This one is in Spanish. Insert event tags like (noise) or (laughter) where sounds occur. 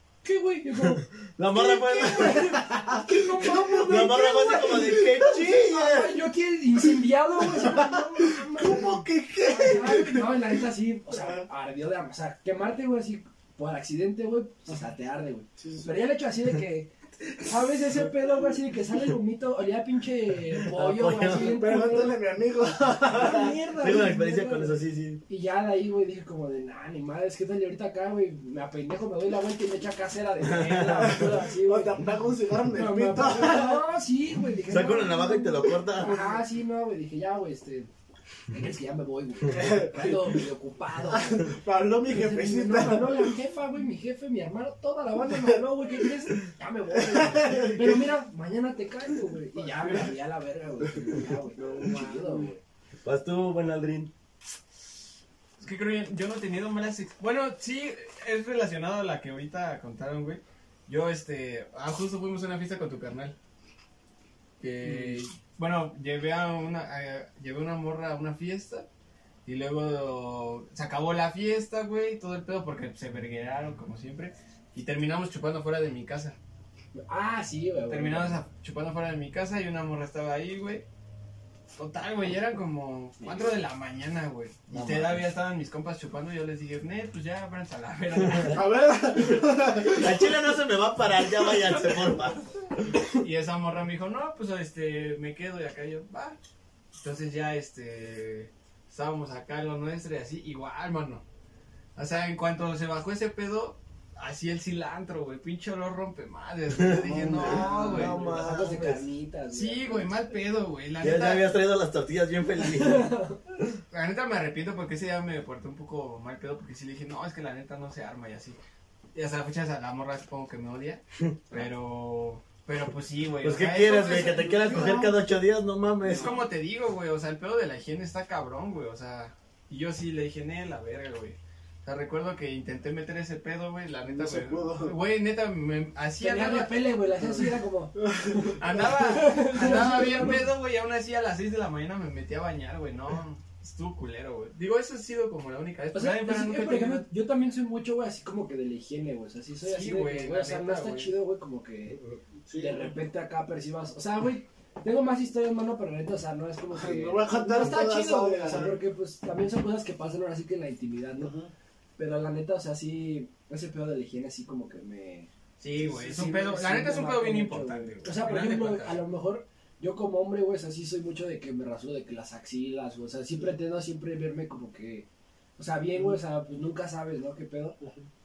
¿Qué, güey? Y Yo como, La (laughs) morra pues, fue. (laughs) ¿qué no mames, güey? La morra ¿Qué, fue así como de (laughs) qué chilla. güey? Yo aquí incendiado, güey. así como, "No mames". ¿Cómo que qué? Ay, No, la neta sí, o sea, ardió de O sea, quemarte, güey, así por accidente, güey, o sea, te arde, güey. Sí, sí, sí. Pero ya el hecho así de que, ¿sabes? Ese pedo, güey, así de que sale el humito, olía a (laughs) Ah, pinche pollo, güey, así. bien Pregúntale a mi amigo. (laughs) culero. Mierda, Tengo una güey, experiencia mierda, con eso, sí, sí. Y ya de ahí, güey, dije como de, nah, ni madre, es que tal y ahorita acá, güey, me apendejo, me doy la vuelta y me echa casera de mierda, güey, todo (laughs) así, O güey. te apago un cigarro en el No, me pito. apagó. No, sí, güey, dije. Saca no, una navaja y te lo corta. Ah, sí, no, güey, dije, ya, güey, este, es que ya me voy, güey, ando medio ocupado, güey. Me habló mi No, jefecita. habló la jefa, güey, mi jefe, mi hermano, toda la banda me habló, güey, ¿qué crees? Ya me voy, güey. Pero mira, mañana te caigo, güey. Y ya me fui a la verga, güey. Ya, güey, no, malo, güey. Vas tú, buen Aldrin. Es que creo que yo no he tenido malas ex- Bueno, sí, es relacionado a la que ahorita contaron, güey. Yo, este. Ah, justo fuimos a una fiesta con tu carnal. Que. Bueno, llevé a una. a- llevé una morra a una fiesta. Y luego se acabó la fiesta, güey. Todo el pedo porque se vergueraron, como siempre. Y terminamos chupando fuera de mi casa. Ah, sí, güey. Terminamos a- chupando fuera de mi casa y una morra estaba ahí, güey. Total, güey, era como 4 de la mañana, güey. Y No todavía estaban mis compas chupando y yo les dije, Ned, pues ya, váyanse a la (laughs) verga. A ver. La chila no se me va a parar, ya váyanse, porfa. y esa morra me dijo, no, pues este, me quedo y acá yo, va. Entonces ya, este, estábamos acá en lo nuestro y así, igual, mano. O sea, en cuanto se bajó ese pedo, así el cilantro, güey, pinche olor rompe madres. Yo dije, Ah, no, güey. no, Los tacos de mames. carnitas, Sí, güey, mal pedo, güey. La Ya, neta- ya habías traído las tortillas bien feliz. La neta me arrepiento porque ese día me porté un poco mal pedo porque sí le dije, no, es que la neta no se arma y así. Y hasta la fecha esa- la morra supongo que me (laughs) odia, pero, pero pues sí, güey. Pues, o ¿qué sea, quieres, eso güey? es- Que te quieras coger cada ocho días, no mames. Es como te digo, güey, o sea, el pedo de la higiene está cabrón, güey, o sea, y yo sí le dije, "Ne, la verga, güey. O sea, recuerdo que intenté meter ese pedo, güey, la neta, No se güey. pudo. Güey, neta, me hacía Tenía andaba, repele, güey, la gente así era como... andaba, andaba bien pedo, güey, y aún así a las 6 de la mañana me metí a bañar, güey, no, estuvo culero, güey. Digo, eso ha sido como la única vez. O pero sea, de ahí en fuera es que, nunca he por ejemplo, tenido- yo también soy mucho, güey, así como que de la higiene, güey. O sea, sí soy Sí, así güey, de que, güey, la o sea, no neta, está güey. chido, güey, como que Sí. de repente acá percibas... O sea, güey, tengo más historias, mano, pero neta, o sea, no es como que... No voy a No cantar está todas, chido, güey, o sea, ¿sabes? porque pues también son cosas que pasan ahora sí que en la intimidad, ¿no? Ajá. Pero la neta, o sea, sí, ese pedo de la higiene así como que me... Sí, güey, es sí un me- pedo, sí la neta me es un marcó pedo bien mucho, importante, güey. güey. O sea, por Al final de ejemplo, cuentas. a lo mejor yo como hombre, güey, o sea, sí soy mucho de que me rasuro de que las axilas, güey, o sea, sí pretendo siempre verme como que, o sea, bien, güey, o sea, pues nunca sabes, ¿no? ¿Qué pedo?